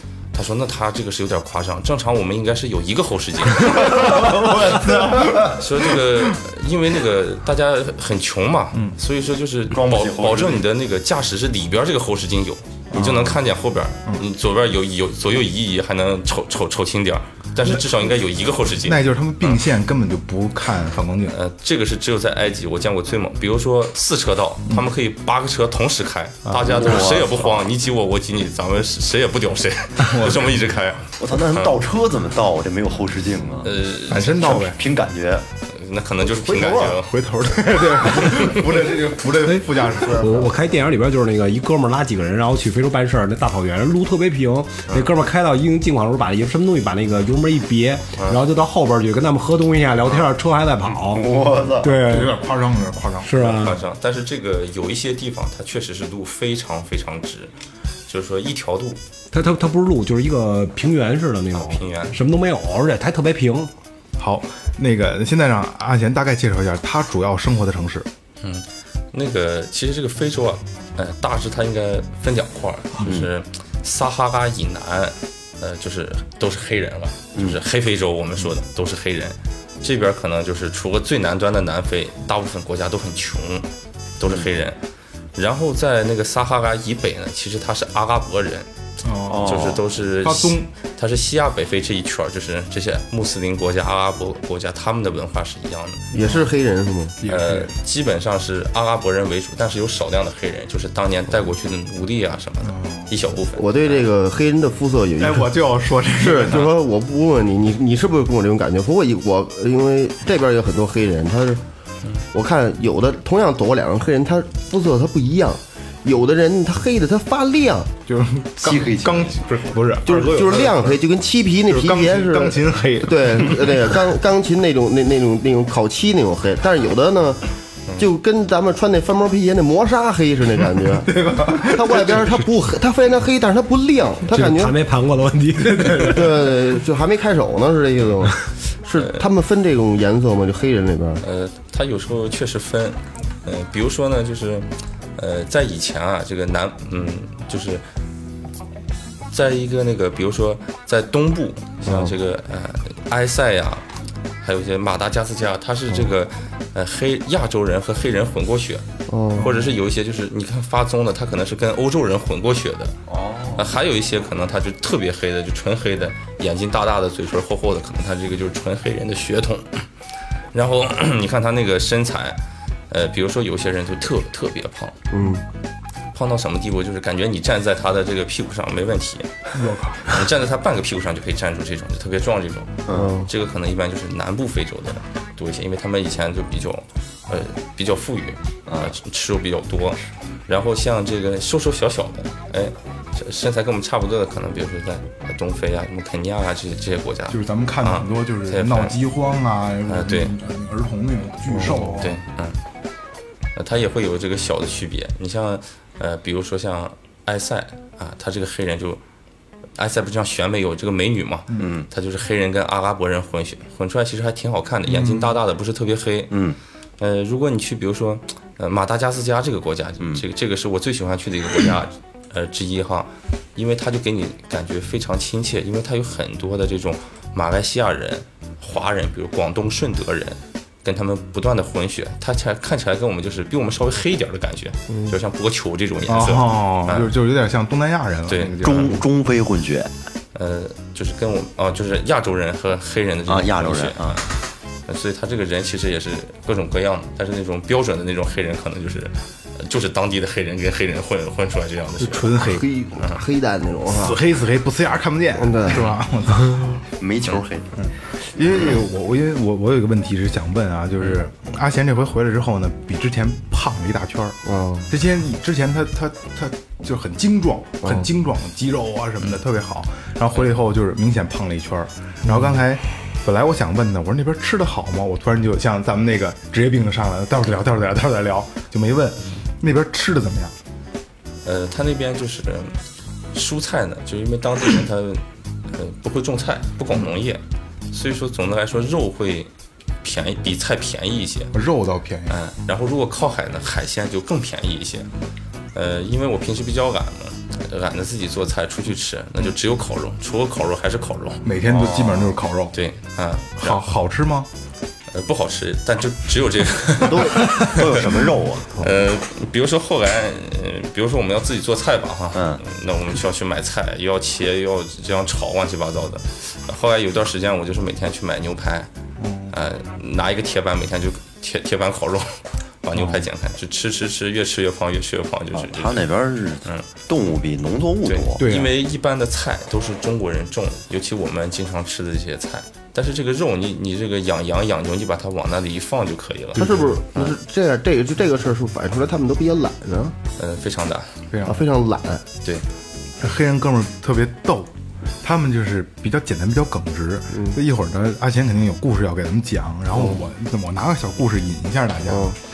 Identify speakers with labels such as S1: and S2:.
S1: 他说：“那他这个是有点夸张，正常我们应该是有一个后 视镜。”说这个，因为那个大家很穷嘛，所以说就是
S2: 嗯装不
S1: 保
S2: 起后视镜
S1: 保证你的那个驾驶是里边这个后视镜有，你就能看见后边儿，
S3: 嗯
S1: 你左边有有左右移移还能瞅瞅瞅清点儿，但是至少应该有一个后视镜。
S3: 那也就是他们并线根本就不看反光镜，
S1: 呃，这个是只有在埃及我见过最猛。比如说四车道，
S3: 嗯
S1: 他们可以八个车同时开，
S3: 啊
S1: 大家都是谁也不慌，你挤我，我挤你，咱们谁也不屌 谁，就这么一直开。
S2: 我操，那他们倒车怎么倒啊？这没有后视镜啊，
S1: 呃
S3: 反身到呗，
S2: 凭感觉。
S1: 那可能就是凭感觉了。
S3: 回头对 对，扶着这个扶着副驾驶。
S4: 我我看一电影里边就是那个一哥们儿拉几个人，然后去非洲办事儿，那大草原路特别
S5: 嗯
S4: 平，那哥们儿开到一定境况的时候，把一什么东西把那个油门一别，
S5: 嗯
S4: 然后就到后边去跟他们河东一下聊天，啊车还在跑，
S2: 我操！
S3: 有
S4: 对，
S3: 点夸张，有点夸张。
S4: 是啊吧？
S1: 夸张，但是这个有一些地方它确实是路非常非常直，就是说一条路
S4: 它它它不是路，就是一个平原似的那种
S1: 平原
S4: 什么都没有，而且还特别平。
S3: 好，那个现在让阿贤大概介绍一下他主要生活的城市。
S1: 那个其实这个非洲啊，呃，大致它应该分两块儿，就是撒哈拉以南，呃，就是都是黑人了，就是黑非洲，我们说的都是黑人。这边可能就是除了最南端的南非，大部分国家都很穷，都是黑人。然后在那个撒哈拉以北呢，其实它是阿拉伯人，
S3: 哦，
S1: 就是都是
S3: 发
S1: 西
S3: 东
S1: 它是西亚北非这一圈儿，就是这些穆斯林国家、阿拉伯国家，他们的文化是一样的。
S5: 也是黑人是吗？
S1: 呃，基本上是阿拉伯人为主，但是有少量的黑人，就是当年带过去的奴隶啊什么的，一小部分。
S5: 我对这个黑人的肤色有一
S3: 哎，我就要说这
S5: 是
S3: 个，，
S5: 就是说我不问你，你你是不是跟我这种感觉？不过一我因为这边有很多黑人，他是
S3: 嗯
S5: 我看有的同样走过两个黑人，他肤色他不一样，有的人他黑的他发亮，
S3: 就是
S2: 漆黑漆
S3: 钢不是不是，
S5: 就是
S3: 二哥有
S5: 就是
S3: 他的嗯
S5: 亮黑，就跟漆皮那
S3: 就是
S5: 皮
S3: 钢
S5: 鞋
S3: 琴
S5: 似
S3: 钢
S5: 的。
S3: 琴黑，
S5: 对，呃那个钢钢琴那种那那种那种烤漆那种黑，但是有的呢，
S3: 嗯
S5: 就跟咱们穿那翻毛皮鞋那磨砂黑似的感 觉，对吧？它外边它不黑，它非常黑，但是它不亮，它
S4: 这
S5: 感觉
S4: 盘没盘过的问题，
S5: 对，就还没开手呢，是这意思吗？是他们分这种颜色吗？就黑人里边，
S1: 呃，他有时候确实分，呃，比如说呢，就是，呃，在以前啊，这个南，嗯，就是，在一个那个，比如说在东部，像这个呃埃塞呀、还有一些马达加斯加，它是这个呃黑亚洲人和黑人混过血，或者是有一些就是你看发棕的，他可能是跟欧洲人混过血的，哦，还有一些可能他就特别黑的，就纯黑的，眼睛大大的，嘴唇厚厚的，可能他这个就是纯黑人的血统。然后 你看他那个身材，呃，比如说有些人就特特别胖，嗯，胖到什么地步？就是感觉你站在他的这个屁股上没问题，我靠，你站在他半个屁股上就可以站住这种，就特别壮这种，嗯，这个可能一般就是南部非洲的多一些，因为他们以前就比较，呃，比较富裕，啊、吃肉比较多，然后像这个瘦瘦小小的，哎。这身材跟我们差不多的，可能比如说在东非啊、什么肯尼亚啊这些这些国家，
S3: 就是咱们看的很多就
S1: 啊
S3: 是
S1: 对
S3: 闹饥荒啊，
S1: 啊对
S3: 儿童那种巨兽啊，
S1: 对，嗯，呃，它也会有这个小的区别。你像，呃，比如说像埃塞啊，他这个黑人就，埃塞不是像选美有这个美女嘛，嗯，他就是黑人跟阿拉伯人混血，混出来其实还挺好
S3: 嗯
S1: 看的，眼睛大大的，不是特别黑，嗯，呃，如果你去比如说，呃，马达加斯加这个国家，
S3: 嗯
S1: 这个这个是我最喜欢去的一个国家，呃之一哈，因为它就给你感觉非常亲切，因为它有很多的这种马来西亚人、华人，比如广东顺德人。跟他们不断的混血，它才看起来跟我们就是比我们稍微黑一点的感觉，就像波球这种颜色，
S3: 嗯哦，
S1: 嗯
S3: 就就有点像东南亚人了，
S1: 对
S3: 那个地儿
S2: 中中非混血
S1: 呃，就是跟我们哦、就是亚洲人和黑人的这种
S2: 啊，亚洲
S1: 混
S2: 人
S1: 血
S2: 啊，
S1: 呃所以他这个人其实也是各种各样的，但是那种标准的那种黑人，可能就是呃就是当地的黑人跟黑人混混出来这样的血。
S3: 纯黑，
S5: 黑黑蛋那种
S3: 死
S5: 哈，
S3: 黑死黑，不呲牙看不见，
S5: 对
S3: 是吧？我操！
S2: 煤球黑，
S1: 嗯
S3: 因为我我因为我我有一个问题是想问啊，就是阿贤这回回来之后呢，比之前胖了一大圈儿。
S5: 嗯，
S3: 之前之前他他他就很精壮，很精壮，肌肉啊什么的特别好。然后回来以后就是明显胖了一圈儿。然后刚才本来我想问呢，我说那边吃的好吗？我突然就像咱们那个职业病就上来了，待会儿再聊，待会儿再聊，待会儿再聊，就没问那边吃的怎么样。
S1: 呃，他那边就是嗯蔬菜呢，就因为当地人他呃不会种菜，不搞农业，所以说总的来说肉会便宜，比菜便宜一些。
S3: 肉倒便宜，
S1: 嗯，然后如果靠海呢，海鲜就更便宜一些。呃，因为我平时比较懒嘛，懒得自己做菜出去吃，那就只有烤肉，除了烤肉还是烤肉。
S3: 每天都基本上就是烤肉。
S1: 对啊，然
S3: 好好吃吗？
S1: 呃不好吃，但就只有这个。
S2: 都都有什么肉啊？
S1: 呃，比如说后来，呃，比如说我们要自己做菜吧，哈，
S2: 嗯，
S1: 那我们需要去买菜，又要切，又要这样炒，乱七八糟的。后来有段时间，我就是每天去买牛排，呃，拿一个铁板，每天就铁铁板烤肉，把牛排剪开，就吃吃吃，越吃越胖，越吃越胖， 就是这
S2: 他
S1: 种。
S2: 那边是动物比农作物
S1: 对
S2: 多，
S3: 对啊
S1: 因为一般的菜都是中国人种，尤其我们经常吃的这些菜。但是这个肉你，你这个养羊养牛，你把它往那里一放就可以了。
S5: 他是不是不是这样？这个就这个事儿，是不是反映出来他们都比较懒呢？
S1: 呃，非常大，
S3: 非常
S5: 啊，非常懒。
S1: 对，
S3: 这黑人哥们儿特别逗，他们就是比较简单，比较耿直。所以一会儿呢，阿贤肯定有故事要给他们讲，然后我、我拿个小故事引一下大家。